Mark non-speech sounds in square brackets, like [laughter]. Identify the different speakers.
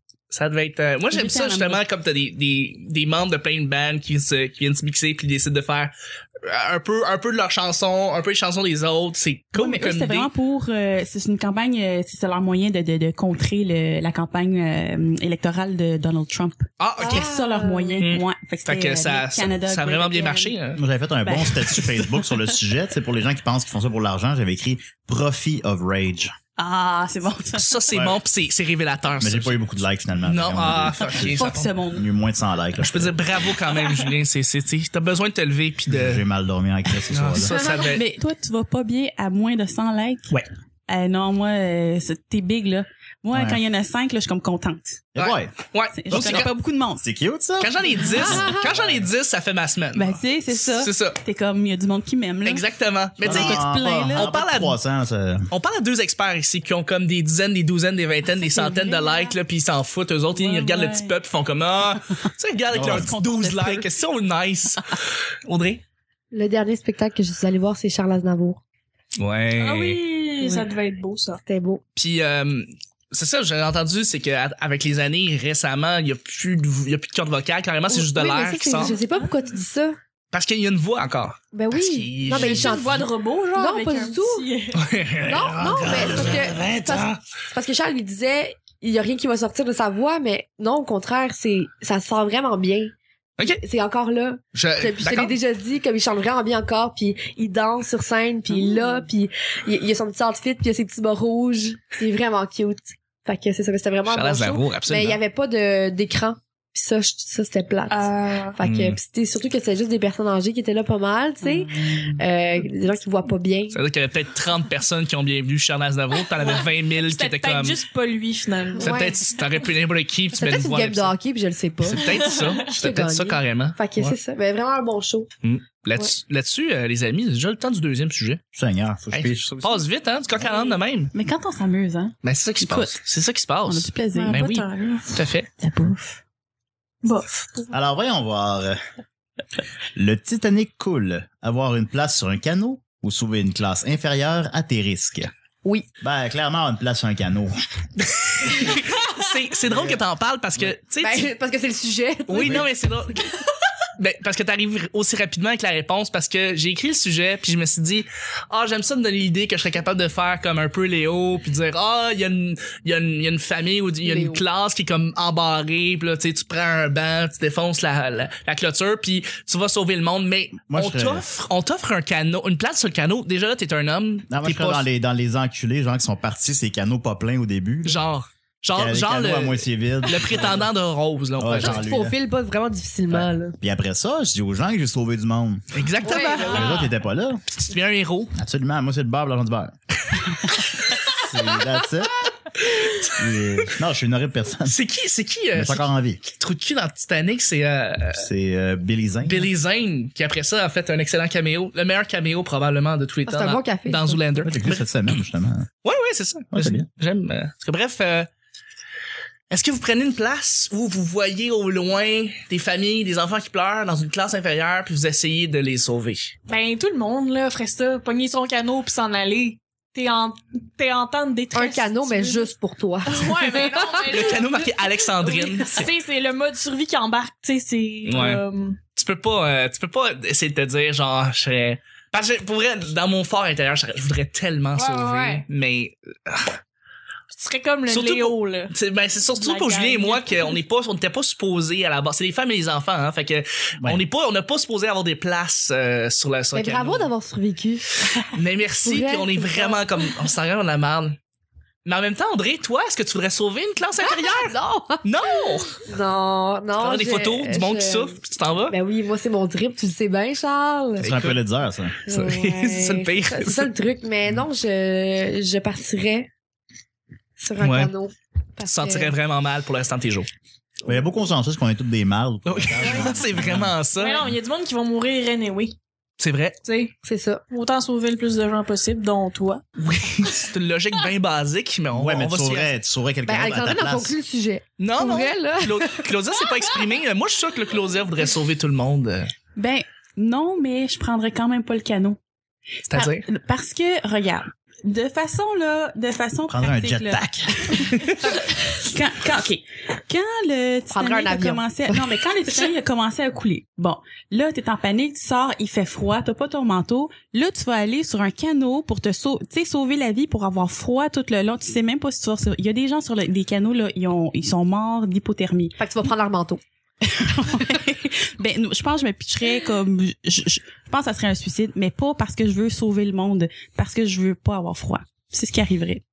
Speaker 1: Ça devait être. euh, moi, j'aime
Speaker 2: J'étais
Speaker 1: ça
Speaker 2: en
Speaker 1: justement, comme t'as des, des, des membres de plein de bandes qui, se, qui viennent se mixer puis décident de faire euh, un peu, un peu de leurs chansons, un peu les chansons des autres. C'est
Speaker 2: Ouais,
Speaker 1: cool
Speaker 2: mais eux,
Speaker 1: comme
Speaker 2: c'était
Speaker 1: idée.
Speaker 2: vraiment pour euh, c'est une campagne euh, c'est leur moyen de, de, de contrer le, la campagne euh, électorale de Donald Trump.
Speaker 1: Ah, ok.
Speaker 2: C'était ça leur moyen.
Speaker 1: Mm.
Speaker 2: Ouais. Fait que,
Speaker 1: Fait
Speaker 2: c'était,
Speaker 1: que
Speaker 2: euh,
Speaker 1: ça,
Speaker 2: Make
Speaker 1: ça,
Speaker 2: Canada euh,
Speaker 1: ça a
Speaker 2: Great
Speaker 1: vraiment bien
Speaker 2: Again.
Speaker 1: marché. hein.
Speaker 3: Moi, J'avais fait un
Speaker 2: Ben.
Speaker 3: bon statut
Speaker 1: [laughs]
Speaker 3: Facebook sur le sujet. C'est pour les gens qui pensent qu'ils font ça pour l'argent. J'avais écrit Profit of Rage.
Speaker 2: Ah, c'est bon. Ça.
Speaker 1: Ça, c'est
Speaker 3: Ouais.
Speaker 1: bon pis c'est- c'est révélateur. ça.
Speaker 3: Mais j'ai pas eu beaucoup de likes finalement.
Speaker 1: Non,
Speaker 3: Fait qu'on
Speaker 1: ah,
Speaker 3: a-
Speaker 1: fuck,
Speaker 3: j'ai-
Speaker 1: ok, ça
Speaker 2: Fuck
Speaker 1: tombe.
Speaker 2: ce
Speaker 3: j'ai
Speaker 2: monde.
Speaker 3: eu moins de 100 likes. là.
Speaker 1: Je peux dire bravo quand même, Julien. C'est, c'est, c'est- t'as besoin de te lever puis de.
Speaker 3: J'ai mal dormi en Grèce ce
Speaker 1: Ah,
Speaker 3: soir-là.
Speaker 1: ça, ça devait-
Speaker 2: Mais toi, tu vas pas bien à moins de 100 likes.
Speaker 1: Ouais.
Speaker 2: Euh, non, moi, euh, c'est- t'es big là. Moi,
Speaker 3: Ouais.
Speaker 2: quand il y en a 5, là, je suis comme contente.
Speaker 3: Eh Ouais.
Speaker 1: Ouais.
Speaker 2: C'est- Je
Speaker 1: Donc, c'est
Speaker 2: connais
Speaker 1: quand,
Speaker 2: pas beaucoup de monde.
Speaker 3: C'est cute, ça.
Speaker 1: quand j'en ai 10, quand j'en ai 10, ça fait ma semaine.
Speaker 2: Ben, tu sais, c'est ça.
Speaker 1: C'est ça.
Speaker 2: T'es comme, il y a du monde qui
Speaker 4: Mmh.
Speaker 2: m'aime là.
Speaker 1: Exactement. Mais tu sais,
Speaker 2: Ah. que tu te plains, là.
Speaker 3: en
Speaker 1: On parle
Speaker 3: bas de
Speaker 1: à-
Speaker 3: 300, ça.
Speaker 1: On parle à deux experts ici qui ont comme des dizaines, des douzaines, des
Speaker 4: Ah,
Speaker 1: vingtaines, des
Speaker 2: c'est
Speaker 1: centaines de
Speaker 2: vrai.
Speaker 1: likes, là, puis ils s'en foutent. Eux autres, ils
Speaker 2: Ouais,
Speaker 1: regardent le
Speaker 2: ouais.
Speaker 1: petit peuple, ils font comme
Speaker 4: [laughs]
Speaker 1: Ah, tu sais, ils regardent avec
Speaker 3: Ouais.
Speaker 1: leurs petits 12 likes. C'est on nice. Audrey?
Speaker 4: Le dernier spectacle que je suis allée voir, c'est Charles Aznavour.
Speaker 1: Ouais.
Speaker 5: Ah oui,
Speaker 2: Ouais.
Speaker 5: ça devait être beau, ça.
Speaker 4: C'était beau.
Speaker 1: Puis, euh, c'est ça, j'ai entendu, c'est qu'avec les années, récemment, il n'y a plus de, il y a plus de corde vocale. Carrément, Ah, c'est juste de
Speaker 4: Oh, Oui, mais
Speaker 1: l'air
Speaker 4: ça,
Speaker 1: qui
Speaker 4: c'est-
Speaker 1: sort.
Speaker 4: Je sais pas pourquoi tu dis ça.
Speaker 1: Parce qu'il y a une voix encore.
Speaker 4: Ben
Speaker 1: Parce
Speaker 4: oui.
Speaker 1: qu'il-
Speaker 4: Non, mais il
Speaker 1: j'ai-
Speaker 5: Une
Speaker 4: chante.
Speaker 5: voix de robot, genre.
Speaker 4: Non,
Speaker 5: avec
Speaker 4: pas
Speaker 5: un
Speaker 4: du tout.
Speaker 5: petit- euh,
Speaker 1: [laughs]
Speaker 4: Non,
Speaker 1: hein.
Speaker 4: non, mais c'est parce que- c'est parce- c'est parce que Charles lui disait, il y a rien qui va sortir de sa voix, mais non, au contraire, c'est, ça sort vraiment bien.
Speaker 1: OK.
Speaker 4: C'est encore là. Puis
Speaker 1: Je,
Speaker 4: je te l'ai
Speaker 1: d'accord.
Speaker 4: déjà dit, comme il chante vraiment bien encore, puis il danse sur scène, puis il
Speaker 1: Mm.
Speaker 4: là, puis il, il a son petit outfit, puis il a ses petits bas rouges. C'est vraiment cute. Fait que c'est ça, mais c'était vraiment un
Speaker 1: Charles
Speaker 4: bon show.
Speaker 1: Aznavour,
Speaker 4: Mais il y
Speaker 1: absolument.
Speaker 4: avait pas de d'écran. Puis ça, je- ça c'était plate.
Speaker 5: Euh,
Speaker 4: Fait que
Speaker 1: Hmm.
Speaker 4: pis c'était surtout que c'était juste des personnes âgées qui étaient là pas mal, tu sais, euh, des gens qui voient pas bien.
Speaker 1: Mm. Ça veut dire qu'il y avait peut-être 30 personnes qui ont bien vu Charles Aznavour, t'en avais 20 000 qui
Speaker 5: C'était
Speaker 1: étaient
Speaker 5: peut-être
Speaker 1: comme.
Speaker 5: juste pas lui, finalement.
Speaker 1: C'est
Speaker 4: Ouais.
Speaker 1: peut-être si t'aurais pu n'importe qui, puis tu
Speaker 4: C'est
Speaker 1: mets une
Speaker 4: peut-être une
Speaker 1: voix à
Speaker 4: game de
Speaker 1: l'épisode.
Speaker 4: hockey, puis je le sais pas.
Speaker 1: C'est peut-être
Speaker 4: [laughs]
Speaker 1: ça. C'est peut-être ça
Speaker 4: gagné.
Speaker 1: carrément.
Speaker 4: Fait que
Speaker 1: Ouais.
Speaker 4: c'est ça. Mais vraiment un bon show.
Speaker 1: Là-dessus, là-dessus, euh, les amis, c'est déjà le temps du deuxième sujet.
Speaker 3: Seigneur, faut que je
Speaker 1: Hey,
Speaker 3: piche.
Speaker 1: Passe vite, hein, du coq à l'âne de même.
Speaker 2: Mais quand on s'amuse, hein,
Speaker 1: Mais Ben, c'est ça qui se
Speaker 2: Écoute.
Speaker 1: passe. C'est ça qui se
Speaker 2: on a
Speaker 1: passe.
Speaker 2: du plaisir.
Speaker 1: Ben
Speaker 5: Pas
Speaker 1: oui.
Speaker 5: tant, là.
Speaker 1: Tout à fait.
Speaker 2: Ça bouffe.
Speaker 5: Bof.
Speaker 3: Alors, voyons voir. euh, Le Titanic coule. Avoir une place sur un canot ou sauver une classe inférieure à tes risques.
Speaker 4: Oui.
Speaker 3: Ben, clairement, avoir une place sur un canot.
Speaker 1: C'est, c'est drôle que t'en parles parce que, tu sais, tu-
Speaker 4: Ben, parce que c'est le sujet.
Speaker 1: oui, non, mais c'est drôle. [laughs] Ben, parce que t'arrives aussi rapidement avec la réponse parce que j'ai écrit le sujet puis je me suis dit ah j'aime ça me donner l'idée que je serais capable de faire comme un peu Léo puis dire ah il y a une il y a une il y a une famille ou il y a une
Speaker 4: Léo.
Speaker 1: classe qui est comme embarrée puis là tu sais tu prends un banc tu défonces la, la, la clôture puis tu vas sauver le monde mais
Speaker 3: Moi,
Speaker 1: on
Speaker 3: je serais-
Speaker 1: t'offre on t'offre un canot une place sur le canot déjà là t'es un homme
Speaker 3: Non, moi,
Speaker 1: t'es
Speaker 3: je serais
Speaker 1: pas-
Speaker 3: dans les, dans les enculés, gens qui sont partis, ces canots pas pleins au début. là.
Speaker 1: genre
Speaker 3: Qui
Speaker 1: genre
Speaker 3: avaient
Speaker 1: genre
Speaker 3: les canots à
Speaker 1: le,
Speaker 3: moitié vide.
Speaker 1: le prétendant de Rose là on
Speaker 3: Ouais,
Speaker 1: pourrait dire.
Speaker 3: genre.
Speaker 4: Tu
Speaker 3: lui,
Speaker 4: faut
Speaker 3: là. Ben,
Speaker 4: fil pas vraiment difficilement, là.
Speaker 3: Puis après ça, je dis aux gens que j'ai sauvé du monde.
Speaker 1: exactement
Speaker 4: Ouais, ben
Speaker 3: Les autres étaient pas là.
Speaker 1: Puis tu deviens un héros
Speaker 3: Absolument. Moi, c'est le beurre, l'argent du beurre. c'est that's it. Euh, non, je suis une horrible personne.
Speaker 1: C'est qui, c'est qui, euh,
Speaker 3: Mais c'est
Speaker 1: c'est
Speaker 3: encore en vie.
Speaker 1: qui le trou de cul dans Titanic? C'est euh,
Speaker 3: C'est euh, Billy Zane.
Speaker 1: Billy Zane, qui après ça a fait un excellent caméo, le meilleur caméo probablement de tous les
Speaker 4: Ah,
Speaker 1: temps
Speaker 4: c'est un
Speaker 1: dans,
Speaker 4: bon café,
Speaker 1: dans
Speaker 4: ça.
Speaker 1: Zoolander.
Speaker 3: Ouais, J'ai écouté cette semaine, justement.
Speaker 1: Ouais, ouais, c'est ça.
Speaker 3: Ouais, c'est bien.
Speaker 1: J'aime. euh, parce que bref, euh, est-ce que vous prenez une place où vous voyez au loin des familles, des enfants qui pleurent dans une classe inférieure, puis vous essayez de les sauver?
Speaker 5: Ben, tout le monde, là, ferait ça. Pogner son canot puis s'en aller. T'es en, t'es en temps de détresse.
Speaker 4: Un canot,
Speaker 5: tu
Speaker 4: mais
Speaker 5: veux.
Speaker 4: juste pour toi.
Speaker 5: [laughs] Ouais, mais non, mais
Speaker 1: Le canot marqué Alexandrine.
Speaker 5: Oui. Tu sais, c'est le mode survie qui embarque, tu sais, c'est
Speaker 1: Ouais.
Speaker 5: comme-
Speaker 1: tu peux pas, euh, tu peux pas essayer de te dire genre, je serais- parce que pour vrai, dans mon fort intérieur, je serais- je voudrais tellement
Speaker 5: Ouais,
Speaker 1: sauver,
Speaker 5: ouais.
Speaker 1: mais
Speaker 5: tu serais comme le
Speaker 1: Surtout
Speaker 5: Léo, là.
Speaker 1: c'est ben, c'est surtout
Speaker 5: La
Speaker 1: pour Julien et
Speaker 5: gang.
Speaker 1: moi qu'on n'est pas, on n'était pas supposés à la base. C'est les femmes et les enfants, hein, fait que on n'est pas, on n'a pas supposé avoir des places euh, sur la sur
Speaker 4: Mais
Speaker 1: le canot.
Speaker 4: bravo d'avoir survécu.
Speaker 1: Mais merci,
Speaker 4: Pour
Speaker 1: puis on
Speaker 4: elle,
Speaker 1: est
Speaker 4: c'est
Speaker 1: vraiment comme, on s'en rend, on la marne. Mais en même temps, André, toi, est-ce que tu voudrais sauver une classe inférieure?
Speaker 4: Ah, non!
Speaker 1: [laughs] non!
Speaker 4: Non, non.
Speaker 1: Tu prends des
Speaker 4: je-
Speaker 1: photos du monde qui
Speaker 4: je-
Speaker 1: souffre, puis tu t'en vas.
Speaker 4: Ben oui, moi, c'est mon drip, tu le sais bien, Charles.
Speaker 3: C'est un peu le dire, ça.
Speaker 1: Ça- [laughs]
Speaker 4: Ouais,
Speaker 1: c'est ça le pire.
Speaker 4: C'est ça le truc, mais non, je, je partirais sur un
Speaker 3: Ouais.
Speaker 4: canot.
Speaker 1: Tu te
Speaker 4: parce
Speaker 1: sentirais
Speaker 4: que-
Speaker 1: vraiment mal pour l'instant de tes jours.
Speaker 3: Mais il y a beaucoup consensus qu'on est tous des mâles.
Speaker 1: [laughs] c'est vraiment
Speaker 5: Mais non,
Speaker 1: ça.
Speaker 5: il y a du monde qui va mourir anyway, tu
Speaker 1: C'est vrai.
Speaker 5: sais.
Speaker 4: C'est ça.
Speaker 5: Autant sauver le plus de gens possible, dont toi.
Speaker 1: Oui, [laughs] c'est une logique bien basique, mais on,
Speaker 3: Ouais, mais
Speaker 1: on va
Speaker 3: tu
Speaker 1: s'y-
Speaker 3: saurais, tu saurais
Speaker 4: Ben,
Speaker 3: quelqu'un d'autre à ta
Speaker 4: Alexandrine a
Speaker 3: place.
Speaker 4: conclu le sujet.
Speaker 1: Non,
Speaker 4: Pour
Speaker 1: Oh non.
Speaker 4: vrai, là.
Speaker 1: Cla- Claudia s'est pas exprimée. Moi, je suis sûr que le Claudia voudrait sauver tout le monde. euh,
Speaker 2: Ben, non, mais je prendrais quand même pas le canot.
Speaker 1: C'est-à-dire.
Speaker 2: Par- Parce que, regarde, de façon, là, de façon
Speaker 3: Prendrais un
Speaker 2: pratique, là,
Speaker 3: jetpack.
Speaker 2: [laughs] quand, quand, ok. Quand
Speaker 4: Prendrais
Speaker 2: le Titanic
Speaker 4: un
Speaker 2: a
Speaker 4: avion.
Speaker 2: commencé, à- non, mais quand le Titanic a commencé à couler, bon, là, t'es en panique, tu sors, il fait froid, t'as pas ton manteau, là, tu vas aller sur un canot pour te sauver, tu sais, sauver la vie pour avoir froid tout le long, tu sais même pas si tu vas sur- il y a des gens sur le- des canots, là, ils ont, ils sont morts d'hypothermie.
Speaker 4: Fait que tu vas prendre leur manteau.
Speaker 2: ben, nous, je pense que je me pitcherais comme, je, je- je pense que ça serait un suicide, mais pas parce que je veux sauver le monde, parce que je veux pas avoir froid. C'est ce qui arriverait.